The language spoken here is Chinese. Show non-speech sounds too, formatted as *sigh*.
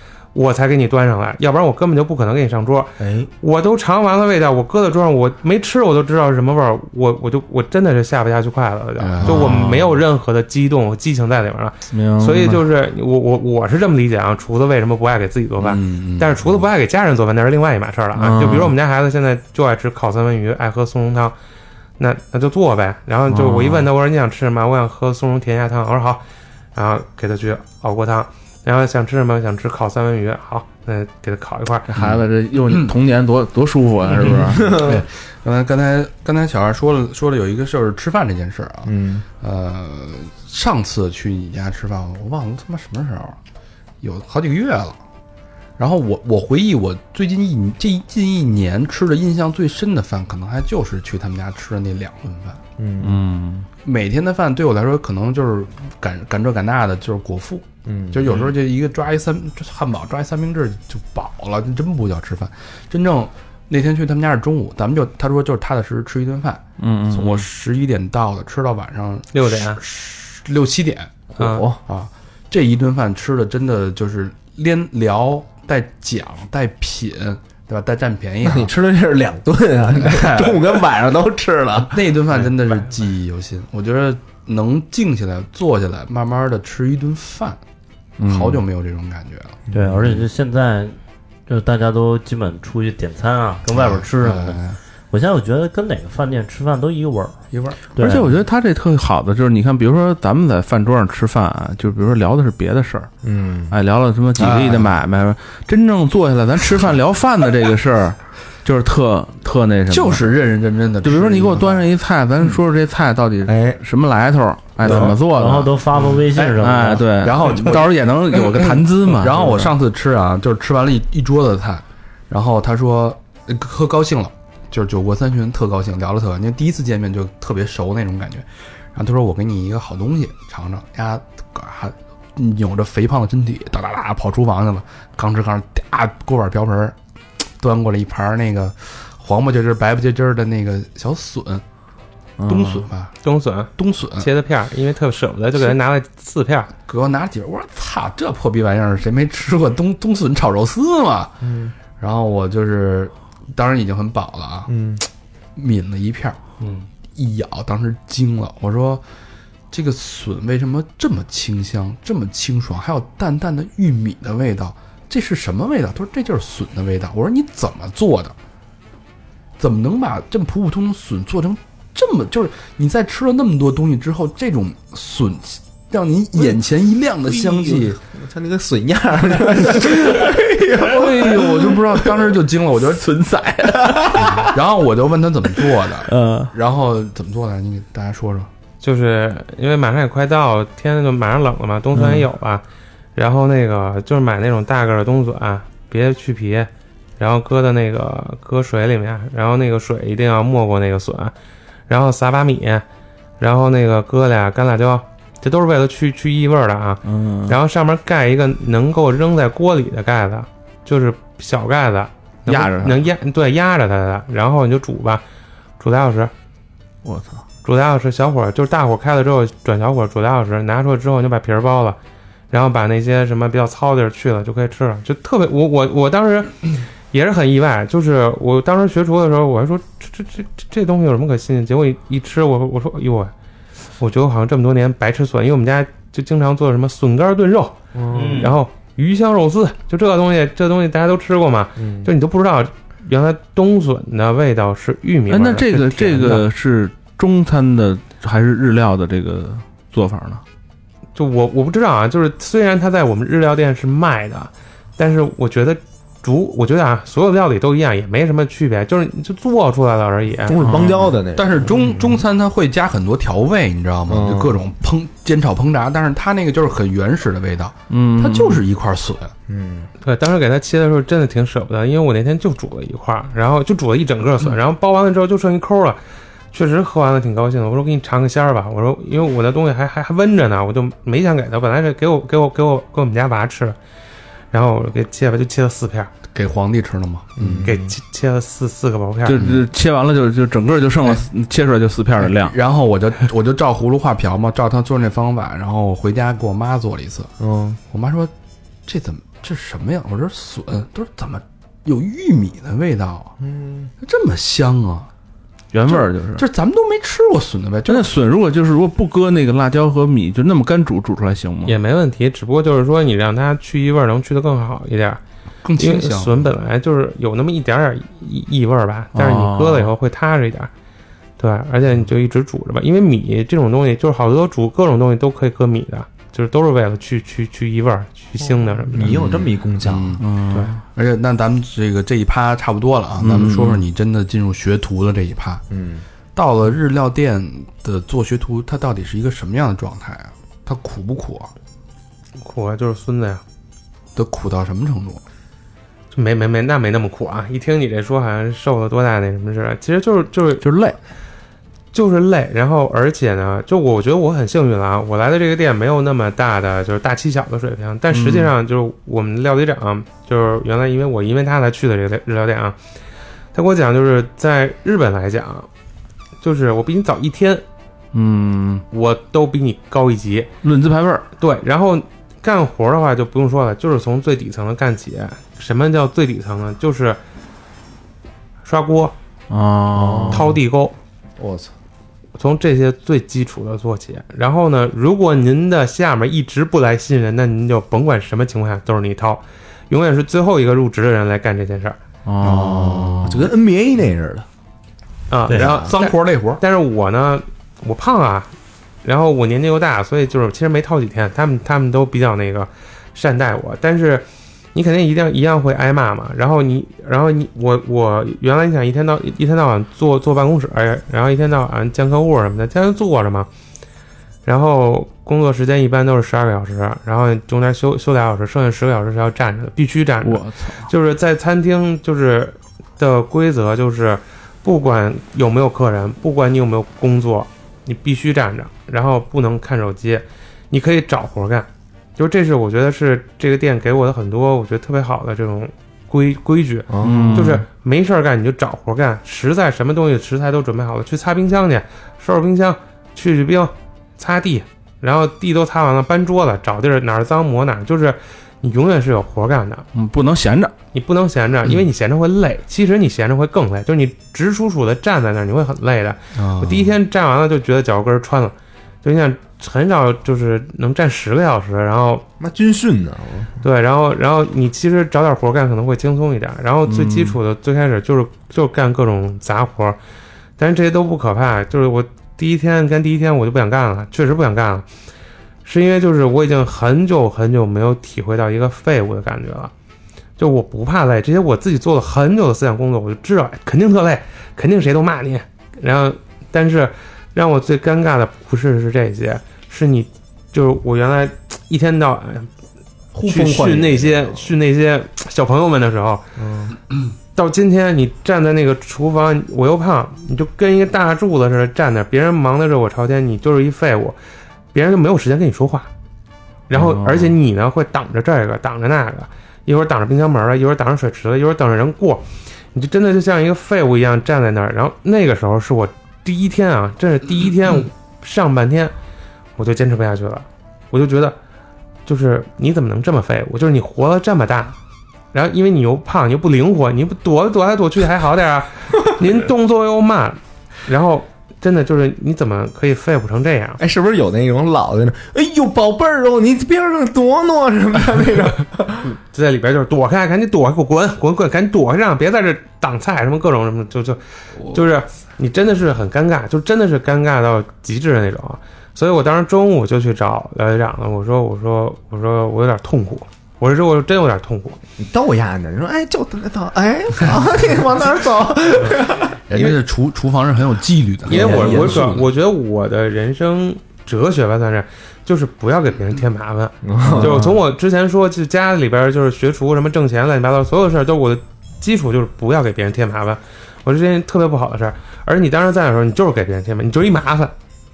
我才给你端上来，要不然我根本就不可能给你上桌。哎，我都尝完了味道，我搁在桌上，我没吃，我都知道是什么味儿，我我就我真的是下不下去筷子了，啊就就我没有任何的激动激情在里面了，嗯明白所以就是我我我是这么理解啊，厨子为什么不爱给自己做饭？嗯，但是厨子不爱给家人做饭，那是另外一码事儿了啊。嗯就比如我们家孩子现在就爱吃烤三文鱼，爱喝松茸汤，那那就做呗。然后嗯就我一问他，我说你想吃什么？我想喝松茸甜鸭汤。我说好，然后给他去熬锅汤。然后想吃什么？想吃烤三文鱼，好，那给他烤一块儿。这孩子这幼童年多多舒服啊，是不是？刚才刚才刚才小二说了说了有一个事儿，吃饭这件事儿啊，嗯，呃，上次去你家吃饭，我忘了他妈什么时候了，有好几个月了。然后我我回忆我最近一这近一年吃的印象最深的饭，可能还就是去他们家吃的那两顿饭。嗯，每天的饭对我来说，可能就是赶赶这赶那的，就是果腹。嗯，就有时候就一个抓一三汉堡，抓一三明治就饱了，真不叫吃饭。真正那天去他们家是中午，咱们就他说就是踏踏实实吃一顿饭。嗯从我十一点到的，吃到晚上六点十六七点啊火，啊，这一顿饭吃的真的就是连聊带讲带品，对吧？带占便宜那啊、你吃的这是两顿啊， *laughs* 中午跟晚上都吃了， *laughs* 那一顿饭真的是记忆犹新。我觉得能静下来坐下来，慢慢的吃一顿饭，嗯好久没有这种感觉了。对，而且就现在，就大家都基本出去点餐啊，跟外边吃什么的。哎我现在我觉得跟哪个饭店吃饭都一个味儿。一会儿对而且我觉得他这特好的就是，你看，比如说咱们在饭桌上吃饭啊，就比如说聊的是别的事儿，嗯，哎，聊了什么几个亿的买卖，真正坐下来咱吃饭聊饭的这个事儿，就是特特那什么，就是认认真真的。就比如说你给我端上一菜，咱说说这菜到底哎，什么来头，哎，怎么做然后的，都发发微信什么的。哎，对，然后到时候也能有个谈资嘛。然后我嗯是不是上次吃啊，就是吃完了一一桌子的菜，然后他说呃喝高兴了，就是酒过三巡，特高兴，聊了特，因为第一次见面就特别熟那种感觉。然后他说我给你一个好东西尝尝，呀，还扭着肥胖的身体，哒哒哒跑厨房去了，刚吃刚吃，哒锅碗瓢盆儿端过来一盘儿那个黄不唧唧儿、白不唧唧儿的那个小笋，嗯冬笋吧，冬笋冬笋，切的片儿，因为特舍不得，就给他拿了四片儿。给我拿了几份，我说操，这破逼玩意儿谁没吃过 *laughs* 冬冬笋炒肉丝嘛？嗯，然后我就是当然已经很饱了啊，嗯，抿了一片儿，嗯，一咬，当时惊了，我说这个笋为什么这么清香，这么清爽，还有淡淡的玉米的味道，这是什么味道？他说这就是笋的味道。我说你怎么做的？怎么能把这么普普通通的笋做成这么就是你在吃了那么多东西之后，这种笋让你眼前一亮的香气，他那个损样儿，哎呦，我就不知道，当时就惊了，我觉得存在。然后我就问他怎么做的，嗯，然后怎么做的，你给大家说说。就是因为马上也快到天就马上冷了嘛，冬笋也有了，嗯然后那个就是买那种大个儿的冬笋、啊别去皮，然后搁到那个搁水里面，然后那个水一定要没过那个笋，然后撒把米，然后那个搁俩干辣椒，这都是为了去去异味儿的啊。嗯，然后上面盖一个能够扔在锅里的盖子，就是小盖子，能压着它能压对压着它的，然后你就煮吧，煮俩小时。我操，煮俩小时，小火就是大火开了之后转小火煮俩小时，拿出来之后你就把皮儿剥了，然后把那些什么比较糙的地儿去了，就可以吃了，就特别我我我 *clears throat* 当时也是很意外，就是我当时学厨的时候，我还说这这这这这东西有什么可新鲜？结果一一吃，我我说哎呦喂，我觉得我好像这么多年白吃笋，因为我们家就经常做什么笋干炖肉，嗯，然后鱼香肉丝，就这个东西，这东西大家都吃过嘛，嗯就你都不知道原来冬笋的味道是玉米味哎儿，的、那这是个这甜的个是中餐的还是日料的这个做法呢？就我我不知道啊，就是虽然它在我们日料店是卖的，但是我觉得主，我觉得啊，所有料理都一样，也没什么区别，就是你就做出来了而已。中日邦交的那种。但是中中餐它会加很多调味，你知道吗？嗯就各种烹煎炒烹炸，但是它那个就是很原始的味道，嗯，它就是一块笋，嗯，对，当时给它切的时候真的挺舍不得，因为我那天就煮了一块儿，然后就煮了一整个笋，然后剥完了之后就剩一抠了。确实喝完了挺高兴的，我说给你尝个鲜儿吧。我说因为我那东西还还还温着呢，我就没想给他，本来是给我给我给我给我们家娃吃，然后我给切吧，就切了四片儿，给皇帝吃了吗？嗯，给切切了四四个薄片儿，就就切完了就就整个就剩了切出来就四片的量，然后我就我就照葫芦画瓢嘛，照他做那方法，然后回家给我妈做了一次。哦嗯，我妈说：“这怎么这什么呀？”我说：“笋。”她说：“怎么有玉米的味道啊？嗯，这么香啊！原味儿就是。就是咱们都没吃过笋的味，就真那的笋如果就是如果不搁那个辣椒和米，就那么干煮煮出来行嗯吗？也没问题，只不过就是说你让它去异味儿能去的更好一点儿，更因为清香。哦笋本来就是有那么一点点异异味儿吧，但是你搁了以后会踏实一点儿，对吧，而且你就一直煮着吧，因为米这种东西就是好多煮各种东西都可以搁米的，就是都是为了去去去异味儿、去腥哦的什么的。米有这么一功效，嗯，嗯，对而且那咱们这个这一趴差不多了啊，咱们说说你真的进入学徒的这一趴，嗯，到了日料店的做学徒，他到底是一个什么样的状态啊？他苦不苦啊？苦啊，就是孙子呀，他苦到什么程度？就没没没那没那么苦啊！一听你这说，好像受了多大那什么似的，其实就是就是就是累，就是累，然后而且呢，就我觉得我很幸运了啊，我来的这个店没有那么大的就是大欺小的水平，但实际上就是我们料理长，就是原来因为我因为他才去的这个日料店啊，他给我讲就是在日本来讲，就是我比你早一天，嗯，我都比你高一级，论资排辈儿，对，然后干活的话就不用说了，就是从最底层的干起。什么叫最底层呢？就是刷锅、哦，掏地沟，我操，从这些最基础的做起。然后呢，如果您的下面一直不来新人，那您就甭管什么情况下都是你掏，永远是最后一个入职的人来干这件事儿哦，就跟 NBA 那似的，啊。对然后脏活累活，但是我呢，我胖啊，然后我年纪又大，所以就是其实没掏几天，他们他们都比较那个善待我，但是。你肯定一定一样会挨骂嘛，然后你，然后你，我我原来你想一天到一天到晚坐坐办公室，哎然后一天到晚见客户什么的，天天坐着嘛，然后工作时间一般都是十二个小时，然后中间休休俩小时，剩下十个小时是要站着的，必须站着。我操，就是在餐厅就是的规则就是，不管有没有客人，不管你有没有工作，你必须站着，然后不能看手机，你可以找活儿干。就这是我觉得是这个店给我的很多我觉得特别好的这种规规矩，嗯，就是没事儿干你就找活儿干，实在什么东西食材都准备好了，去擦冰箱去，收拾冰箱，去去冰，擦地，然后地都擦完了，搬桌子，找地儿哪儿脏抹哪儿，就是你永远是有活儿干的。嗯，不能闲着，你不能闲着，因为你闲着会累。其实你闲着会更累，就是你直楚楚的站在那儿，你会很累的。啊我第一天站完了就觉得脚跟儿穿了，就你想很少就是能站十个小时，然后妈军训呢，对，然后然后你其实找点活干可能会轻松一点。然后最基础的最开始就是就是干各种杂活，但是这些都不可怕。就是我第一天干第一天我就不想干了，确实不想干了，是因为就是我已经很久很久没有体会到一个废物的感觉了。就我不怕累，这些我自己做了很久的思想工作，我就知道哎肯定特累，肯定谁都骂你。然后，但是让我最尴尬的不是是这些，是你就是我原来一天到晚呼去风唤雨训那些训那些小朋友们的时候，嗯 *clears throat* 到今天你站在那个厨房，我又胖，你就跟一个大柱子似的站那儿，别人忙得热火朝天，你就是一废物，别人就没有时间跟你说话。然后哦，而且你呢会挡着这个，挡着那个，一会儿挡着冰箱门了，一会儿挡着水池了，一会儿挡着人过，你就真的就像一个废物一样站在那儿。然后那个时候是我第一天啊，真是第一嗯天上半天，我就坚持不下去了，我就觉得，就是你怎么能这么废物？就是你活了这么大，然后因为你又胖，你又不灵活，你不躲躲来躲去还好点儿 *laughs* 啊，您动作又慢，然后真的就是你怎么可以废物成这样？哎，是不是有那种老的呢？哎呦，宝贝儿哦，你边上挪挪什么的那种？就在里边就是躲开，赶紧躲开，给我滚滚滚，赶紧躲开让，别在这挡菜什么各种什么，就就就是你真的是很尴尬，就真的是尴尬到极致的那种啊。所以我当时中午就去找廖局长了，我说我说我说我有点痛苦，我是我真有点痛苦， *laughs* 你逗丫呢？你说哎，就那套，哎，好，你往哪儿 *laughs* 走？人家这厨厨房是很有纪律的，因为很我我严肃主的要我觉得我的人生哲学吧，算是就是不要给别人添麻烦。嗯 *laughs* 就从我之前说，就家里边就是学厨什么挣钱乱七八糟，所有事儿都是我的基础就是不要给别人添麻烦。我这是件特别不好的事儿，而你当时在的时候，你就是给别人添麻烦，你就是一麻烦。